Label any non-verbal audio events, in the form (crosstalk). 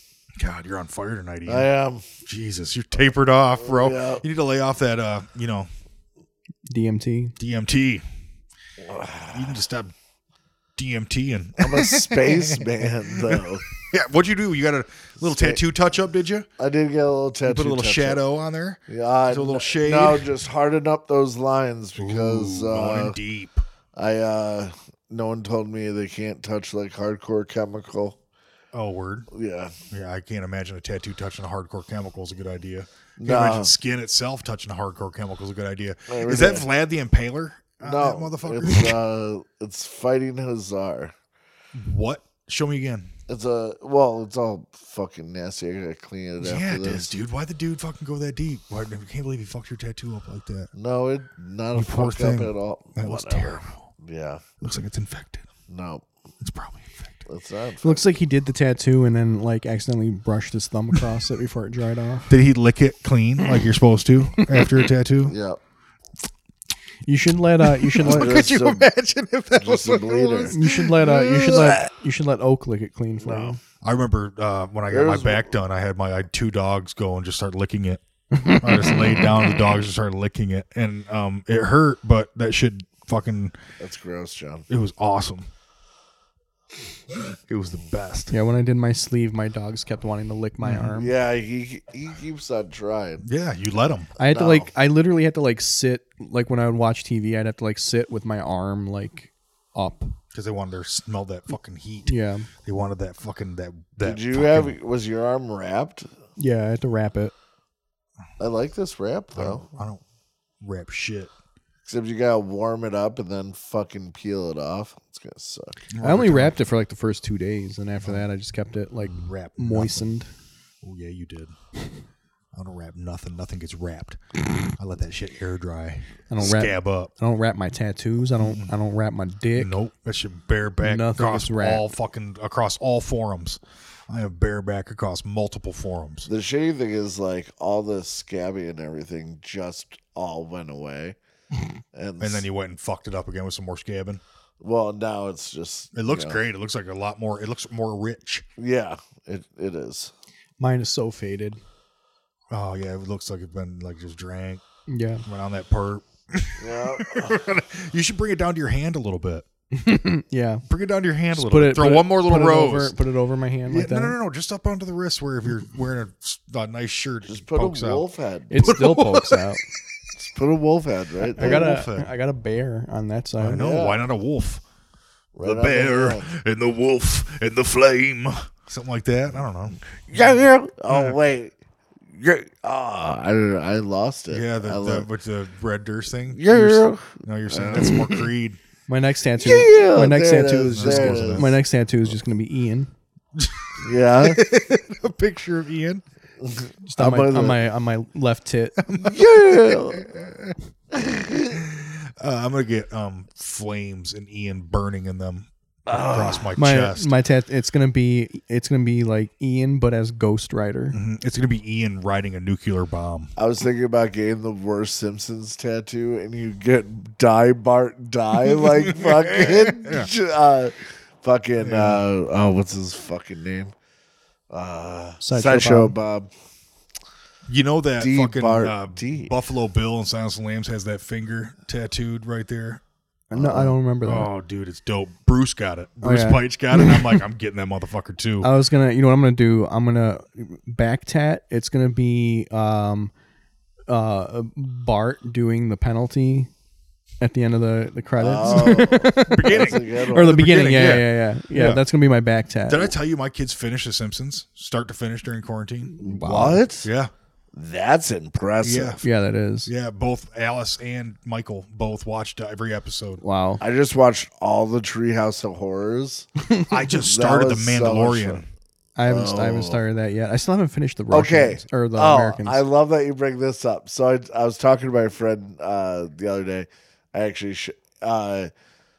God, you're on fire tonight, Ian. I am. Jesus, you're tapered off, bro. Yeah. You need to lay off that, uh, you know, DMT. DMT. You need to stop DMT and (laughs) I'm a spaceman though. yeah. What'd you do? You got a little Stay- tattoo touch up, did you? I did get a little You tattoo. put a little touch-up. shadow on there. Yeah, I- a little shade. No, just harden up those lines because Ooh, going uh, deep. I uh, no one told me they can't touch like hardcore chemical. Oh, word. Yeah, Yeah, I can't imagine a tattoo touching a hardcore chemical is a good idea. Can't No. imagine skin itself touching a hardcore chemical is a good idea. Yeah, is we're that good. Vlad the Impaler? Uh, no, that motherfucker. It's, uh, it's fighting Hazar. what? Show me again. It's a well, it's all fucking nasty. I gotta clean it after Yeah, it this. is, dude. Why'd the dude fucking go that deep? Why, I can't believe he fucked your tattoo up like that. No, it not a You poor fuck up thing. at all. That was Whatever. terrible. Yeah, Looks like it's infected. no, It's probably infected. that's not. It looks like he did the tattoo and then like accidentally brushed his thumb across it before it dried off. Did he lick it clean like you're supposed to after (laughs) a tattoo? Yeah, You should let uh (laughs) (laughs) you should let Just a- imagine if that just a bleeder. (laughs) you should let uh you (laughs) should let you should let Oak lick it clean for you. I remember uh, when I got There my was- back done, I had my I had two dogs go and just start licking it. I just laid down, the dogs just started licking it, and um, it hurt, but that shit fucking That's gross, John. it was awesome. It was the best. Yeah, when I did my sleeve, my dogs kept wanting to lick my arm. Mm-hmm. Yeah, he he keeps on trying. Yeah, you let them. I had to No. like I literally had to like sit like when I would watch TV, I'd have to like sit with my arm like up. because they wanted to smell that fucking heat. Yeah. They wanted that fucking that. that Did you fucking- have? Was your arm wrapped? Yeah, I had to wrap it. I like this wrap I though. don't, I don't rap shit. Except you gotta warm it up and then fucking peel it off. It's gonna suck. I only wrapped it for like the first two days, and Mm-hmm. after that, I just kept it like Wrap nothing. moistened. Oh yeah, you did. I don't wrap nothing. Nothing gets wrapped. I let that shit air dry. I don't wrap. Scab up. I don't wrap my tattoos. I don't. Mm-hmm. I don't wrap my dick. Nope, that shit bareback Nothing across gets wrapped. all fucking across all forums. I have bareback across multiple forums. The shitty thing is like all the scabby and everything just all went (laughs) away. And, And then you went and fucked it up again with some more scabbing. well now it's just It looks you know, great. It looks like a lot more. It looks more rich. Yeah, it it (laughs) is. Mine is so faded. Oh yeah, it looks like it's been like just drank. Yeah. Went on that perp. Yeah. You should bring it down to your hand a little bit. Yeah. Bring it down to your hand a Just little bit. Throw put one more little put it rose. over- put it over my hand Yeah, like no, that. no, no, just up onto the wrist where if you're wearing a s- a, nice shirt, Just just put a pokes out. wolf head. It still pokes (laughs) out. Just put a wolf head right I there. got wolf head. a. I got a bear on that I side. know. Yeah. Why not a wolf? right the on bear wall. and the wolf and the flame, something like that. I don't know. Yeah, yeah. Oh wait. Yeah. Oh, I don't know. I lost it. Yeah, I the, the lo- with the red Durst thing. Yeah. You're s- no, you're saying that's more (laughs) Creed. My next tattoo. Yeah, my next there it tattoo is, is, just. there it is. My next tattoo is just gonna be Ian. yeah. a picture of Ian. Just on How my, about on the- my on my (laughs) left tit. yeah. Uh, I'm gonna get um flames and Ian burning in them across my, (sighs) My chest. my tat. It's gonna be. It's gonna be like Ian, but as Ghost Rider. Mhm. It's gonna be Ian riding a nuclear bomb. I was thinking about getting the worst Simpsons tattoo, and you get die Bart die like fucking uh, fucking uh, oh what's his fucking name? Uh, Sideshow Sideshow Bob. You know that D fucking Bart uh, D. Buffalo Bill and Silence of the Lambs has that finger tattooed right there. No, I don't remember that. Oh, dude, it's dope. Bruce got it. Oh, Bruce yeah. Pike's got it. And (laughs) I'm like, I'm getting that motherfucker too. I was gonna, you know what I'm gonna do? I'm gonna back tat. It's gonna be um, uh, Bart doing the penalty at the end of the the credits Oh, that's a Beginning. good or one. the, beginning. beginning, yeah, yeah. yeah, yeah, yeah, Yeah. That's gonna be my back tat. Did I tell you my kids finished The Simpsons, start to finish during quarantine? What? Yeah, That's impressive. yeah, yeah, that is. yeah. Both Alice and Michael both watched (laughs) every episode. Wow. I just watched all the Treehouse of Horrors. I just That started The was so much Mandalorian. fun. I haven't, I haven't started that yet. I still haven't finished the Okay. Russians or the oh, Americans. I (laughs) love that you bring this up. So I, I was talking to my friend uh, the other day. I actually, sh- uh,